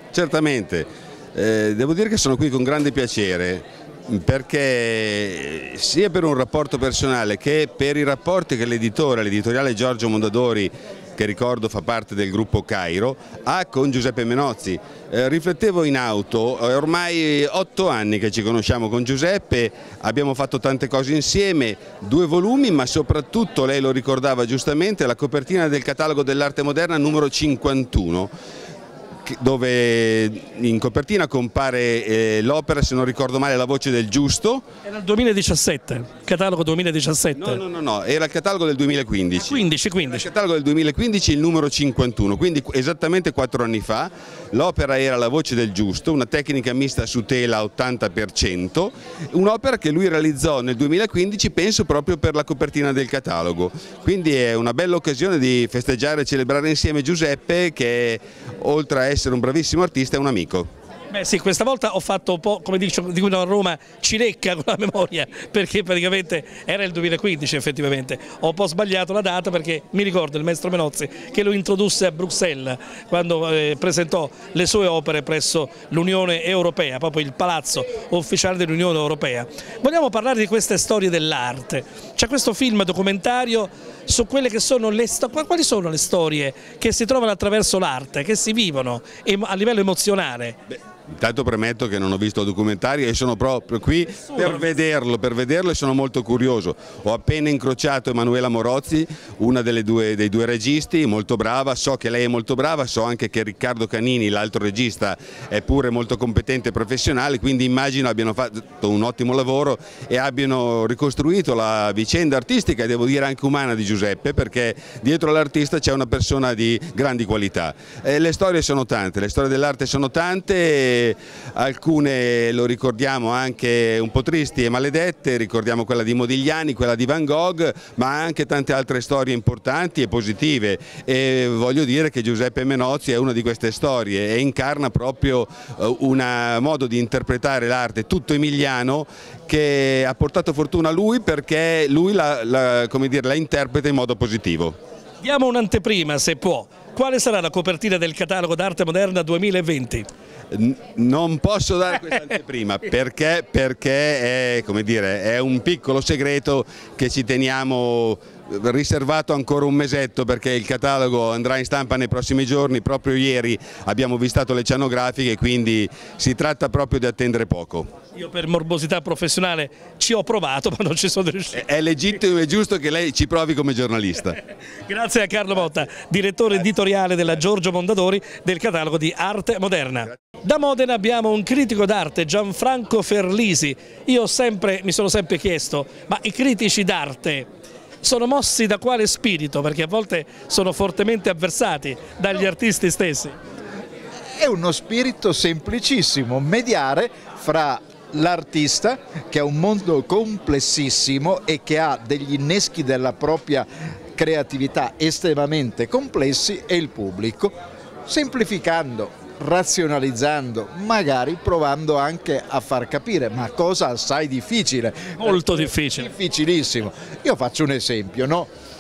Certamente, eh, devo dire che sono qui con grande piacere perché sia per un rapporto personale che per i rapporti che l'editore, l'editoriale Giorgio Mondadori che ricordo fa parte del gruppo Cairo, ha con Giuseppe Menozzi. Eh, riflettevo in auto, è ormai otto anni che ci conosciamo con Giuseppe, abbiamo fatto tante cose insieme, due volumi ma soprattutto, lei lo ricordava giustamente, la copertina del catalogo dell'arte moderna numero 51 dove in copertina compare eh, l'opera, se non ricordo male, La voce del giusto. Era il 2017, catalogo 2017. No, no, no, no era il catalogo del 2015. 15, 15. il catalogo del 2015, il numero 51, quindi esattamente quattro anni fa. L'opera era La voce del giusto, una tecnica mista su tela 80%, un'opera che lui realizzò nel 2015, penso proprio per la copertina del catalogo. Quindi è una bella occasione di festeggiare e celebrare insieme Giuseppe che oltre a essere un bravissimo artista è un amico. Beh sì, questa volta ho fatto un po', come dicono a Roma, cilecca con la memoria, perché praticamente era il 2015 effettivamente. Ho un po' sbagliato la data perché mi ricordo il maestro Menozzi che lo introdusse a Bruxelles quando eh, presentò le sue opere presso l'Unione Europea, proprio il palazzo ufficiale dell'Unione Europea. Vogliamo parlare di queste storie dell'arte. C'è questo film documentario su quelle che sono le storie, quali sono le storie che si trovano attraverso l'arte, che si vivono a livello emozionale? Beh. Intanto premetto che non ho visto il documentario e sono proprio qui per vederlo, per vederlo e sono molto curioso. Ho appena incrociato Emanuela Morozzi, una due, dei due registi, molto brava, so che lei è molto brava, so anche che Riccardo Canini, l'altro regista, è pure molto competente e professionale, quindi immagino abbiano fatto un ottimo lavoro e abbiano ricostruito la vicenda artistica e devo dire anche umana di Giuseppe, perché dietro l'artista c'è una persona di grandi qualità. E le storie sono tante, le storie dell'arte sono tante alcune lo ricordiamo anche un po' tristi e maledette, ricordiamo quella di Modigliani, quella di Van Gogh, ma anche tante altre storie importanti e positive e voglio dire che Giuseppe Menozzi è una di queste storie e incarna proprio eh, un modo di interpretare l'arte tutto emiliano che ha portato fortuna a lui perché lui la, la, dire, la interpreta in modo positivo. Diamo un'anteprima se può. Quale sarà la copertina del catalogo d'arte moderna 2020? Non posso dare questa anteprima perché, perché è, dire, è un piccolo segreto che ci teniamo riservato ancora un mesetto perché il catalogo andrà in stampa nei prossimi giorni, proprio ieri abbiamo vistato le cianografiche quindi si tratta proprio di attendere poco. Io per morbosità professionale ci ho provato ma non ci sono riuscito. È legittimo e giusto che lei ci provi come giornalista. Grazie a Carlo Motta, direttore editoriale della Giorgio Mondadori del catalogo di Arte Moderna. Da Modena abbiamo un critico d'arte, Gianfranco Ferlisi. Io sempre, mi sono sempre chiesto, ma i critici d'arte sono mossi da quale spirito? Perché a volte sono fortemente avversati dagli artisti stessi. È uno spirito semplicissimo, mediare fra l'artista che è un mondo complessissimo e che ha degli inneschi della propria creatività estremamente complessi e il pubblico, semplificando razionalizzando, magari provando anche a far capire, ma cosa assai difficile. Molto difficile. Difficilissimo. Io faccio un esempio, no?